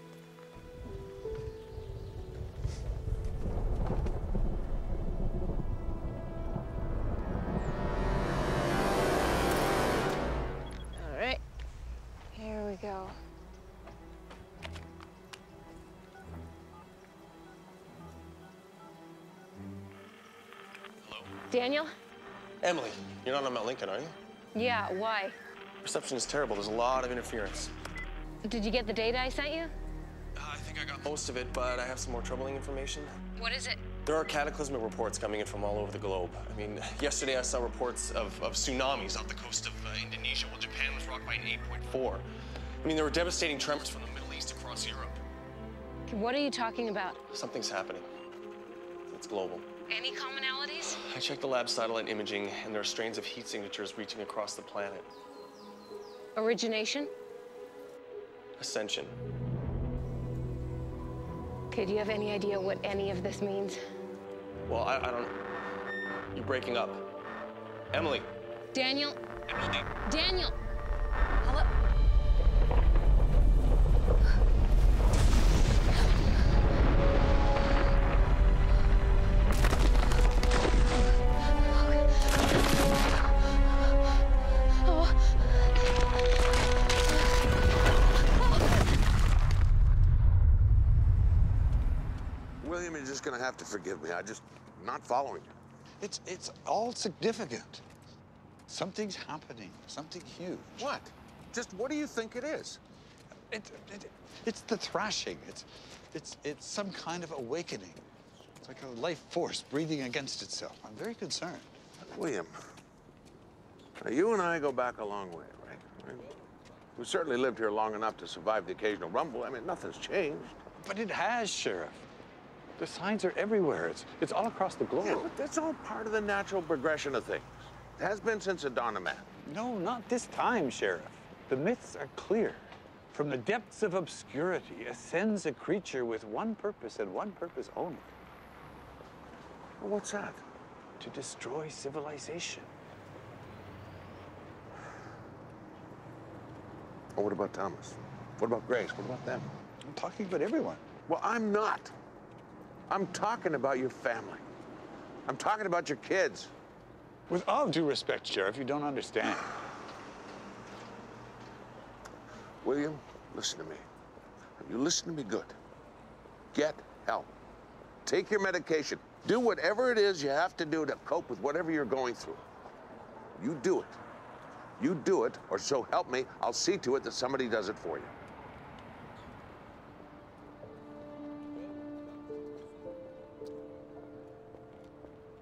Daniel? Emily, you're not on Mount Lincoln, are you? Yeah, why? Reception is terrible. There's a lot of interference. Did you get the data I sent you? I think I got most of it, but I have some more troubling information. What is it? There are cataclysmic reports coming in from all over the globe. I mean, yesterday I saw reports of, of tsunamis off the coast of uh, Indonesia, while Japan was rocked by an 8.4. I mean, there were devastating tremors from the Middle East across Europe. What are you talking about? Something's happening. It's global. Any commonalities? I checked the lab satellite imaging, and there are strains of heat signatures reaching across the planet. Origination? Ascension. Okay, do you have any idea what any of this means? Well, I, I don't. You're breaking up. Emily. Daniel? Emily. Daniel! Hello? Just gonna have to forgive me. I just not following you. It's, it's all significant. Something's happening, something huge. What? Just what do you think it is? It, it, it's the thrashing. It's, it's, it's some kind of awakening. It's like a life force breathing against itself. I'm very concerned. William, now you and I go back a long way, right? right? We certainly lived here long enough to survive the occasional rumble. I mean, nothing's changed. But it has, Sheriff. The signs are everywhere. It's, it's all across the globe. Yeah, but that's all part of the natural progression of things. It has been since the dawn of man. No, not this time, Sheriff. The myths are clear. From the depths of obscurity ascends a creature with one purpose and one purpose only. Well, what's that? To destroy civilization. Well, what about Thomas? What about Grace? What about them? I'm talking about everyone. Well, I'm not. I'm talking about your family. I'm talking about your kids. With all due respect, Sheriff, you don't understand. William, listen to me. You listen to me good. Get help. Take your medication. Do whatever it is you have to do to cope with whatever you're going through. You do it. You do it, or so help me, I'll see to it that somebody does it for you.